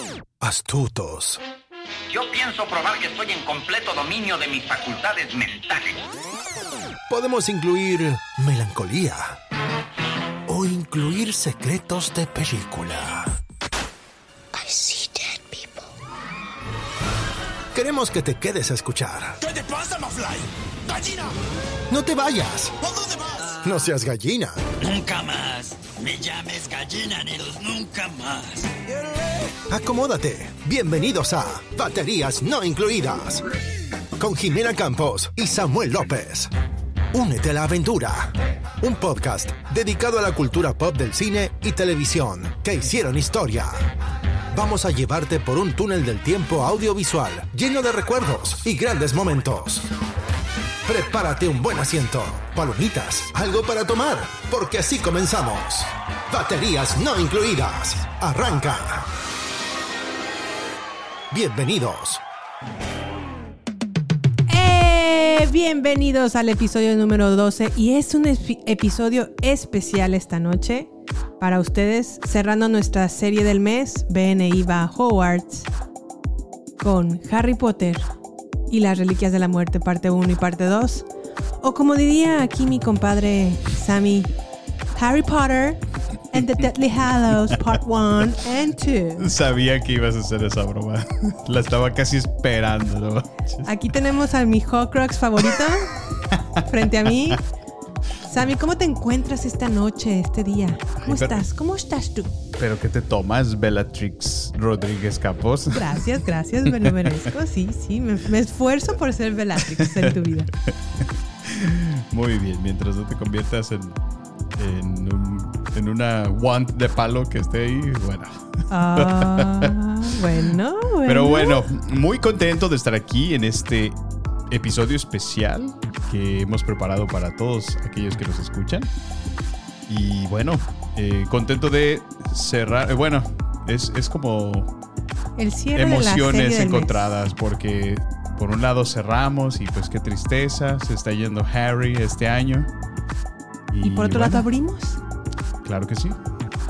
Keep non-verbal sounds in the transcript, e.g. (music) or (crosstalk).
astutos. Yo pienso probar que estoy en completo dominio de mis facultades mentales. Podemos incluir melancolía. O incluir secretos de película. I see dead people. Queremos que te quedes a escuchar. ¿Qué te pasa, Mafly? ¡Gallina! No te vayas. ¿A dónde vas? No seas gallina. Nunca más. Me llames gallina, Neros, nunca más. Acomódate. Bienvenidos a Baterías No Incluidas. Con Jimena Campos y Samuel López. Únete a la aventura. Un podcast dedicado a la cultura pop del cine y televisión que hicieron historia. Vamos a llevarte por un túnel del tiempo audiovisual lleno de recuerdos y grandes momentos. Prepárate un buen asiento, palomitas, algo para tomar, porque así comenzamos. Baterías no incluidas. Arranca. Bienvenidos. ¡Eh! Bienvenidos al episodio número 12 y es un espi- episodio especial esta noche para ustedes, cerrando nuestra serie del mes, BNI va Hogwarts, con Harry Potter y las Reliquias de la Muerte, parte 1 y parte 2, o como diría aquí mi compadre Sammy, Harry Potter and the Deadly Hallows, part 1 and 2. Sabía que ibas a hacer esa broma. (laughs) La estaba casi esperando. ¿no? manches. Aquí tenemos a mi Hawkrox favorito frente a mí. Sammy, ¿cómo te encuentras esta noche, este día? ¿Cómo Ay, pero- estás? ¿Cómo estás tú? Pero ¿qué te tomas, Bellatrix Rodríguez Capos? Gracias, gracias, me lo merezco. Sí, sí, me, me esfuerzo por ser Bellatrix en tu vida. (laughs) Muy bien, mientras no te conviertas en, en, un- en una want de palo que esté ahí, bueno. Ah, bueno, bueno. Pero bueno, muy contento de estar aquí en este episodio especial que hemos preparado para todos aquellos que nos escuchan. Y bueno, eh, contento de cerrar. eh, bueno, es, es como El cierre de la serie del emociones mes. encontradas porque por un lado cerramos y pues qué tristeza, se está yendo Harry este año. Y por otro lado bueno, abrimos. Claro que sí.